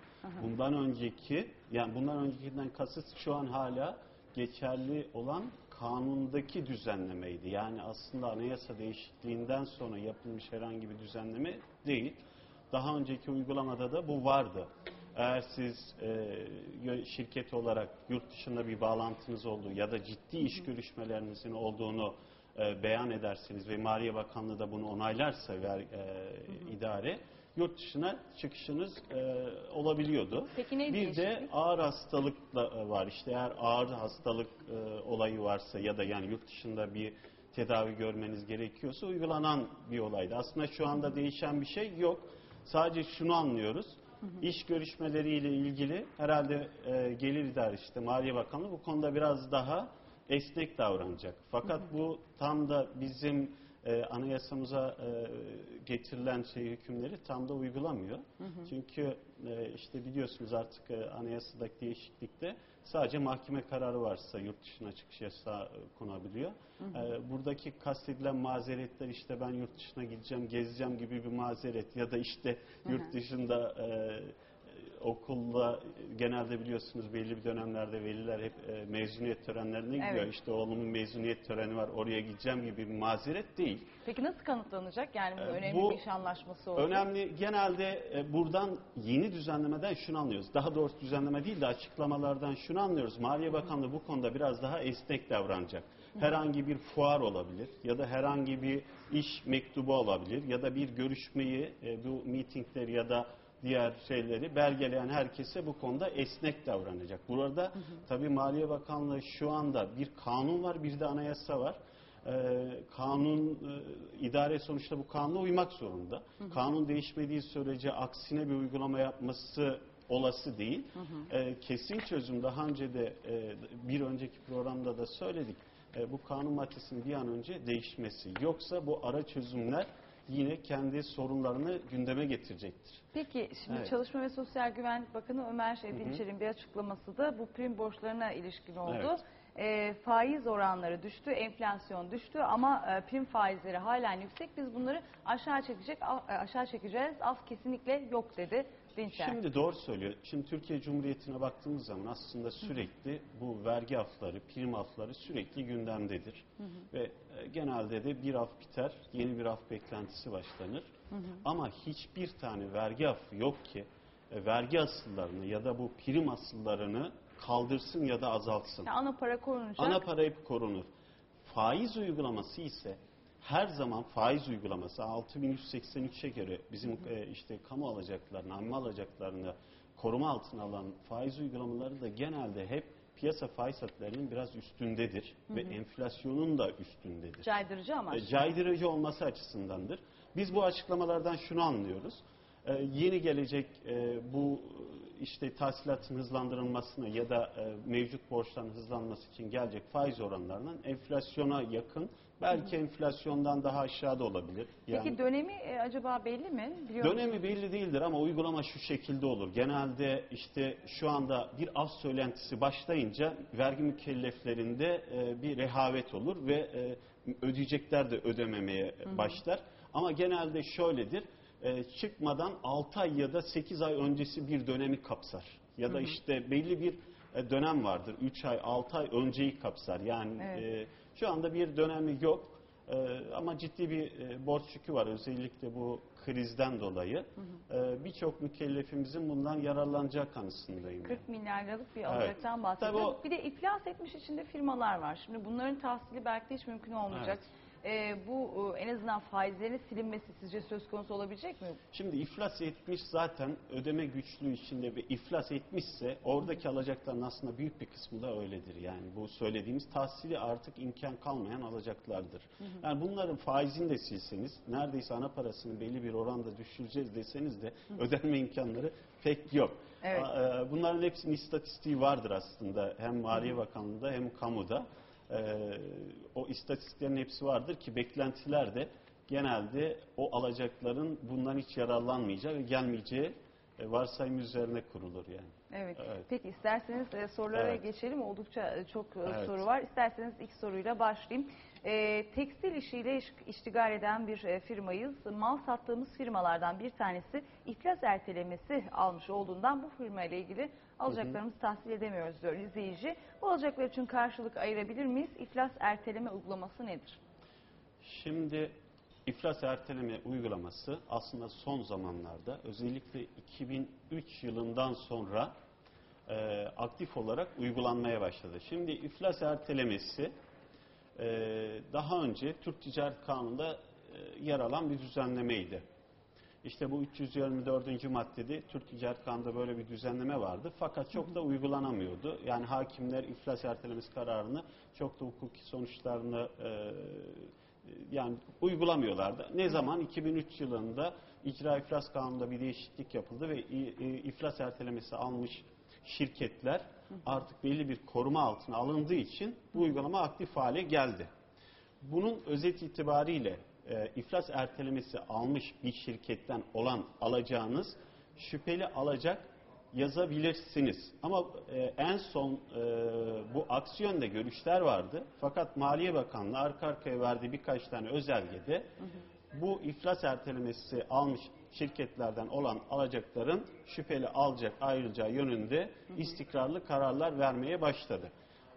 Bundan önceki yani bundan öncekinden kasıt şu an hala geçerli olan kanundaki düzenlemeydi. Yani aslında anayasa değişikliğinden sonra yapılmış herhangi bir düzenleme değil. Daha önceki uygulamada da bu vardı. Eğer siz e, şirket olarak yurt dışında bir bağlantınız olduğu ya da ciddi iş görüşmelerinizin olduğunu e, beyan edersiniz ve Maliye Bakanlığı da bunu onaylarsa ver, e, idare yurt dışına çıkışınız e, olabiliyordu. Peki neydi Bir de ağır hastalıkla e, var. İşte eğer ağır hastalık e, olayı varsa ya da yani yurt dışında bir tedavi görmeniz gerekiyorsa uygulanan bir olaydı. Aslında şu anda değişen bir şey yok. Sadece şunu anlıyoruz. İş görüşmeleriyle ilgili herhalde e, Gelir İdaresi işte Maliye Bakanlığı bu konuda biraz daha esnek davranacak. Fakat bu tam da bizim e, anayasamıza e, getirilen şey hükümleri tam da uygulamıyor. Çünkü e, işte biliyorsunuz artık e, anayasadaki değişiklikte sadece mahkeme kararı varsa yurt dışına çıkış yasağı e, konabiliyor. E, buradaki kastedilen mazeretler işte ben yurt dışına gideceğim, gezeceğim gibi bir mazeret ya da işte yurt dışında e, okulda genelde biliyorsunuz belli bir dönemlerde veliler hep e, mezuniyet törenlerine gidiyor. Evet. İşte oğlumun mezuniyet töreni var oraya gideceğim gibi bir mazeret değil. Peki nasıl kanıtlanacak? Yani bu Ee, önemli bu bir iş anlaşması oldu. Önemli genelde e, buradan yeni düzenlemeden şunu anlıyoruz. Daha doğrusu düzenleme değil de açıklamalardan şunu anlıyoruz. Maliye Bakanlığı bu konuda biraz daha esnek davranacak. Herhangi bir fuar olabilir ya da herhangi bir iş mektubu olabilir ya da bir görüşmeyi e, bu meetingleri ya da diğer şeyleri belgeleyen herkese bu konuda esnek davranacak. Burada tabii Maliye Bakanlığı şu anda bir kanun var bir de anayasa var. Ee, kanun e, idare sonuçta bu kanuna uymak zorunda. Kanun değişmediği sürece aksine bir uygulama yapması olası değil. Ee, kesin çözüm daha önce de e, bir önceki programda da söyledik. E, bu kanun maddesinin bir an önce değişmesi. Yoksa bu ara çözümler yine kendi sorunlarını gündeme getirecektir. Peki şimdi Evet. Çalışma ve Sosyal Güvenlik Bakanı Ömer Dinçer'in bir açıklaması da bu prim borçlarına ilişkin oldu. Evet. E, faiz oranları düştü, enflasyon düştü ama e, prim faizleri halen yüksek. Biz bunları aşağı çekecek, e, aşağı çekeceğiz. Af kesinlikle yok dedi Dinçer. Şimdi doğru söylüyor. Şimdi Türkiye Cumhuriyeti'ne baktığımız zaman aslında sürekli bu vergi afları, prim afları sürekli gündemdedir. Ve e, genelde de bir af biter, yeni bir af beklentisi başlanır. Ama hiçbir tane vergi affı yok ki e, vergi asıllarını ya da bu prim asıllarını kaldırsın ya da azaltsın. Yani ana para korunacak. Ana para hep korunur. Faiz uygulaması ise her zaman faiz uygulaması 6183'e göre bizim e, işte kamu alacaklarını, amme alacaklarını koruma altına alan faiz uygulamaları da genelde hep piyasa faiz hatlarının biraz üstündedir ve enflasyonun da üstündedir. caydırıcı E, amaçlı. caydırıcı olması açısındandır. Biz bu açıklamalardan şunu anlıyoruz. E, yeni gelecek e, bu e, işte tahsilatın hızlandırılmasına ya da e, mevcut borçların hızlanması için gelecek faiz oranlarının enflasyona yakın, belki enflasyondan daha aşağıda olabilir. Peki dönemi e, acaba belli mi? Biliyor musunuz? Dönemi belli değildir ama uygulama şu şekilde olur. Genelde işte şu anda bir af söylentisi başlayınca vergi mükelleflerinde e, bir rehavet olur ve e, ödeyecekler de ödememeye başlar. Ama genelde şöyledir. e, çıkmadan 6 ay ya da 8 ay öncesi bir dönemi kapsar. Ya da işte belli bir dönem vardır. 3 ay, 6 ay önceyi kapsar. Yani Evet. e, şu anda bir dönemi yok. E, ama ciddi bir e, borç yükü var özellikle bu krizden dolayı. E, Birçok mükellefimizin bundan yararlanacağı kanısındayım. 40 milyar liralık bir Evet. alacaktan bahsediyoruz. Tabii o- Bir de iflas etmiş içinde firmalar var. Şimdi bunların tahsili belki de hiç mümkün olmayacak. Ee, bu e, en azından faizlerin silinmesi sizce söz konusu olabilecek mi? Şimdi iflas etmiş zaten ödeme güçlüğü içinde ve iflas etmişse oradaki alacakların aslında büyük bir kısmı da öyledir. Yani bu söylediğimiz tahsili artık imkan kalmayan alacaklardır. Yani bunların faizini de silseniz neredeyse ana parasını belli bir oranda düşüreceğiz deseniz de ödeme imkanları pek yok. Evet. E, Bunların hepsinin istatistiği vardır aslında hem Maliye Bakanlığı'nda hem kamuda. Ee, o istatistiklerin hepsi vardır ki beklentiler de genelde o alacakların bundan hiç yararlanmayacağı ve gelmeyeceği e, varsayım üzerine kurulur yani. Evet. Evet. Peki isterseniz e, sorulara Evet. geçelim. Oldukça e, çok e, Evet. soru var. İsterseniz ilk soruyla başlayayım. E, tekstil işiyle iş- iştigal eden bir e, firmayız. Mal sattığımız firmalardan bir tanesi iflas ertelemesi almış olduğundan bu firma ile ilgili alacaklarımızı tahsil edemiyoruz diyor izleyici. Bu alacaklar için karşılık ayırabilir miyiz? İflas erteleme uygulaması nedir? Şimdi iflas erteleme uygulaması aslında son zamanlarda özellikle 2003 yılından sonra e, aktif olarak uygulanmaya başladı. Şimdi iflas ertelemesi e, daha önce Türk Ticaret Kanunu'nda e, yer alan bir düzenlemeydi. İşte bu 324. maddede Türk Ticaret Kanunu'nda böyle bir düzenleme vardı. Fakat çok da uygulanamıyordu. Yani hakimler iflas ertelemesi kararını çok da hukuki sonuçlarını e, yani uygulamıyorlardı. Ne zaman? 2003 yılında icra iflas kanununda bir değişiklik yapıldı ve iflas ertelemesi almış şirketler artık belli bir koruma altına alındığı için bu uygulama aktif hale geldi. Bunun özet itibariyle e, iflas ertelemesi almış bir şirketten olan alacağınız şüpheli alacak yazabilirsiniz. Ama e, en son e, bu aksiyonda görüşler vardı. Fakat Maliye Bakanlığı arka arkaya verdiği birkaç tane özelgede bu iflas ertelemesi almış şirketlerden olan alacakların şüpheli alacak ayrılacağı yönünde istikrarlı kararlar vermeye başladı.